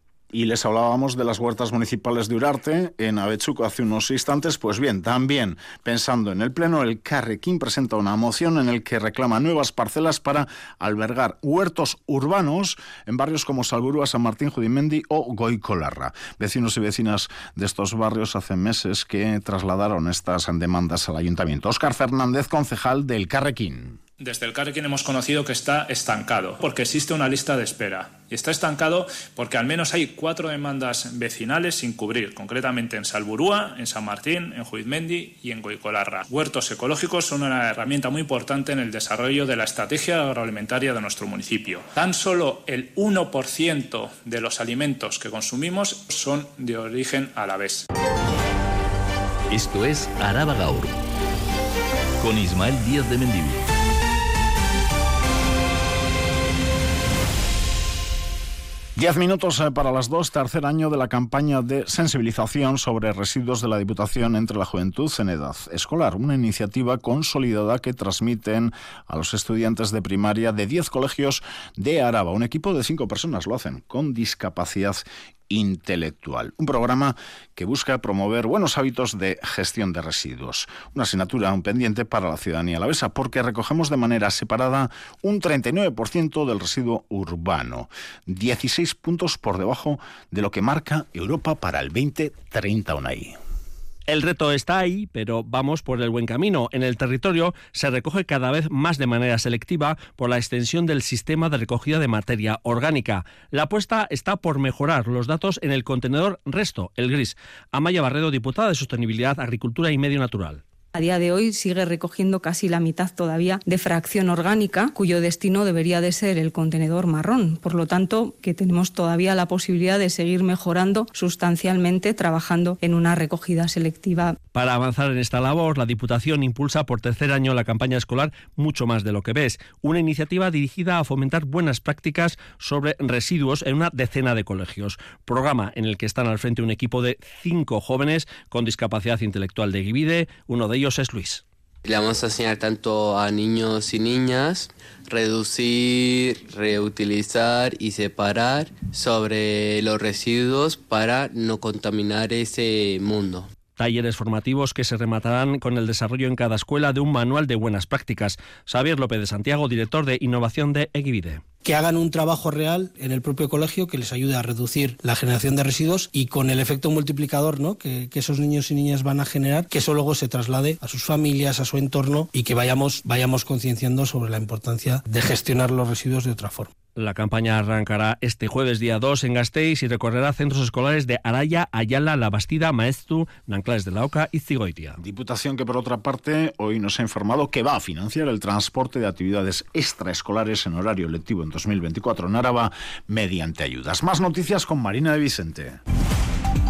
Y les hablábamos de las huertas municipales de Urarte en Avechuco hace unos instantes. Pues bien, también pensando en el Pleno, el Carrequín presenta una moción en el que reclama nuevas parcelas para albergar huertos urbanos en barrios como Salburúa, San Martín, Judimendi o Goicolarra. Vecinos y vecinas de estos barrios hace meses que trasladaron estas demandas al ayuntamiento. Óscar Fernández, concejal del Carrequín. Desde el Carrequín hemos conocido que está estancado, porque existe una lista de espera. Y está estancado porque al menos hay cuatro demandas vecinales sin cubrir, concretamente en Salburúa, en San Martín, en Juizmendi y en Goicolarra. Huertos ecológicos son una herramienta muy importante en el desarrollo de la estrategia agroalimentaria de nuestro municipio. Tan solo el 1% de los alimentos que consumimos son de origen alavés. Esto es Araba Gaur, con Ismael Díaz de Mendivil. Diez minutos eh, para las dos, tercer año de la campaña de sensibilización sobre residuos de la Diputación entre la juventud en edad escolar, una iniciativa consolidada que transmiten a los estudiantes de primaria de 10 colegios de Araba. Un equipo de cinco personas lo hacen con discapacidad intelectual. Un programa que busca promover buenos hábitos de gestión de residuos. Una asignatura, un pendiente para la ciudadanía alavesa, porque recogemos de manera separada un 39% del residuo urbano, 16 puntos por debajo de lo que marca Europa para el 2030 UNAI. El reto está ahí, pero vamos por el buen camino. En el territorio se recoge cada vez más de manera selectiva por la extensión del sistema de recogida de materia orgánica. La apuesta está por mejorar los datos en el contenedor resto, el gris. Amaya Barredo, diputada de Sostenibilidad, Agricultura y Medio Natural. A día de hoy sigue recogiendo casi la mitad todavía de fracción orgánica, cuyo destino debería de ser el contenedor marrón. Por lo tanto, que tenemos todavía la posibilidad de seguir mejorando sustancialmente trabajando en una recogida selectiva. Para avanzar en esta labor, la Diputación impulsa por tercer año la campaña escolar Mucho más de lo que ves, una iniciativa dirigida a fomentar buenas prácticas sobre residuos en una decena de colegios. Programa en el que están al frente un equipo de cinco jóvenes con discapacidad intelectual de Givide, uno de ellos es Luis. Le vamos a enseñar tanto a niños y niñas reducir, reutilizar y separar sobre los residuos para no contaminar ese mundo talleres formativos que se rematarán con el desarrollo en cada escuela de un manual de buenas prácticas. Xavier López de Santiago, director de innovación de Equivide que hagan un trabajo real en el propio colegio que les ayude a reducir la generación de residuos y con el efecto multiplicador ¿no? que, que, esos niños y niñas van a generar, que eso luego se traslade a sus familias, a su entorno y que vayamos, vayamos concienciando sobre la importancia de gestionar los residuos de otra forma. La campaña arrancará este jueves día 2 en Gasteiz y recorrerá centros escolares de Araya, Ayala, La Bastida, Maestu, Nanclares de la Oca y Cigoitia. Diputación que por otra parte hoy nos ha informado que va a financiar el transporte de actividades extraescolares en horario lectivo en 2024 en Áraba mediante ayudas. Más noticias con Marina de Vicente.